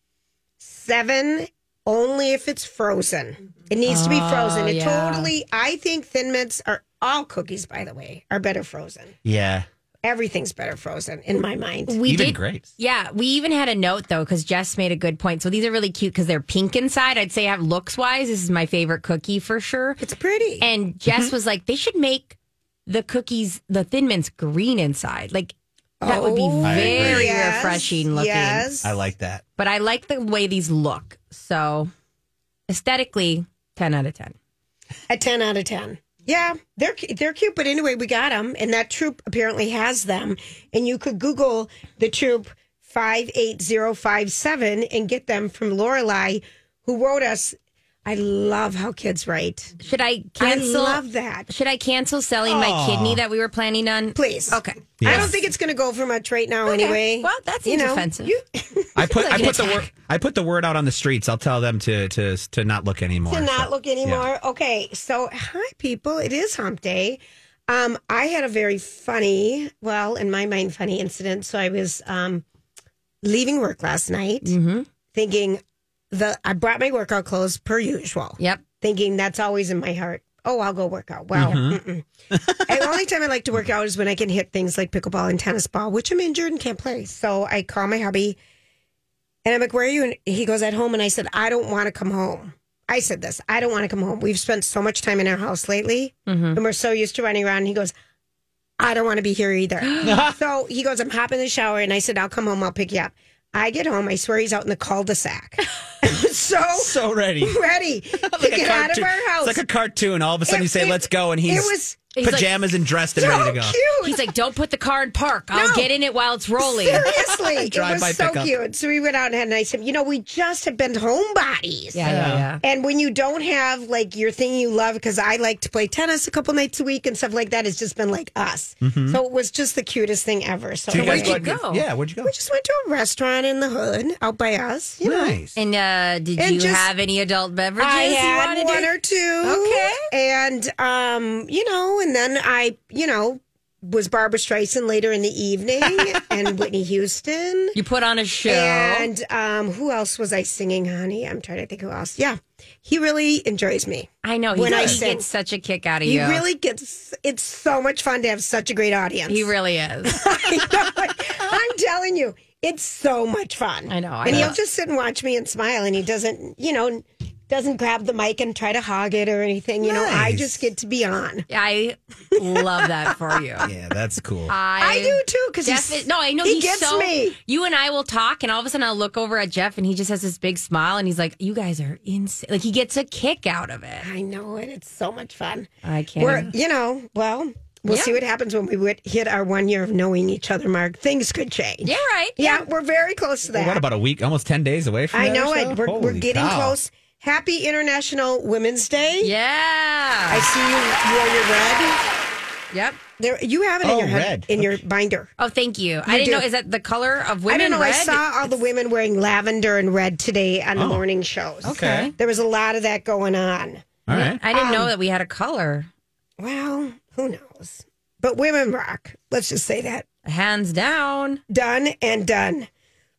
seven only if it's frozen. It needs to be frozen. It Ah, yeah. totally, I think thin mints are all cookies, by the way, are better frozen. Yeah. Everything's better frozen in my mind. We Even did grapes. Yeah, we even had a note though because Jess made a good point. So these are really cute because they're pink inside. I'd say, have looks wise, this is my favorite cookie for sure. It's pretty. And Mm-hmm. Jess was like, they should make the cookies, the thin mints, green inside. Like that would be Oh, very yes, refreshing looking. Yes. I like that. But I like the way these look. So aesthetically, ten out of ten. a 10 out of 10. Yeah, they're cu- they're cute, but anyway, we got them, and that troop apparently has them. And you could Google the troop five eight zero five seven and get them from Lorelei, who wrote us. I love how kids write. Should I cancel? I love that. Should I cancel selling my kidney that we were planning on? Please, Okay. I don't think it's going to go for much right now. Anyway, Well, that You seems know, offensive. You I put Like I an put the attack. word I put the word out on the streets. I'll tell them to to to not look anymore. to not So, look yeah. anymore. Okay, so hi people, it is Hump Day. Um, I had a very funny, well, in my mind, funny incident. So I was um, leaving work last night, Mm-hmm. thinking the I brought my workout clothes per usual. Yep. Thinking that's always in my heart. Oh, I'll go work out. Wow. Mm-mm. and the only time I like to work out is when I can hit things like pickleball and tennis ball, which I'm injured and can't play. So I call my hubby and I'm like, where are you? And he goes, at home. And I said, I don't want to come home. I said this, I don't want to come home. We've spent so much time in our house lately and we're so used to running around. And he goes, I don't want to be here either. so he goes, I'm hopping in the shower. And I said, I'll come home. I'll pick you up. I get home. I swear he's out in the cul-de-sac. so So ready. ready to Like a get out of cartoon- our house. It's like a cartoon. All of a sudden, It- you say, it- "Let's go," and he's it was He's like- pajamas and dressed and ready to go. Cute. He's like, don't put the car in park. I'll No. get in it while it's rolling. Seriously, it Drive-by was so pickup. cute. So we went out and had a nice time. You know, we just have been homebodies. Yeah, yeah, yeah. And when you don't have like your thing you love, because I like to play tennis a couple nights a week and stuff like that, it's just been like us. Mm-hmm. So it was just the cutest thing ever. So, So we guys where'd you out- go? Yeah, where'd you go? just went to a restaurant in the hood out by us. You know, nice. And uh, did And you just- have any adult beverages I you had wanted one to? or two. Okay. And um, you know, and then I, you know, was Barbara Streisand later in the evening and Whitney Houston. You put on a show. And um, who else was I singing, honey? I'm trying to think who else. Yeah. He really enjoys me. I know he, When I he sing. gets such a kick out of He you. really gets it's so much fun to have such a great audience. he really is. I'm telling you, it's so much fun. I know, I and know. he'll just sit and watch me and smile and he doesn't, you know, doesn't grab the mic and try to hog it or anything. You know, I Nice. just get to be on. I love that for you. yeah, that's cool. I, I do too because Jeff is, no, I know he he's gets so. me. You and I will talk, and all of a sudden I'll look over at Jeff, and he just has this big smile, and he's like, "You guys are insane!" Like he gets a kick out of it. I know it. It's so much fun. I can't. We're, you know, well, we'll see what happens when we would hit our one year of knowing each other mark. Things could change. yeah, right. Yeah, we're very close to that. what about a week? Almost 10 days away from I that or know so? it. We're, we're Holy getting cow. close. Happy International Women's Day. I Yeah. see you wore your red. yep. There, you have it in Oh, your head, red. in your binder. Oh, thank you. I didn't do. know. Is that the color of women? I don't know. I Red? saw all the women wearing lavender and red today on the morning shows. Oh. Okay. There was a lot of that going on. All right. I didn't Um, know that we had a color. Well, who knows? But women rock. Let's just say that. Hands down. Done and done.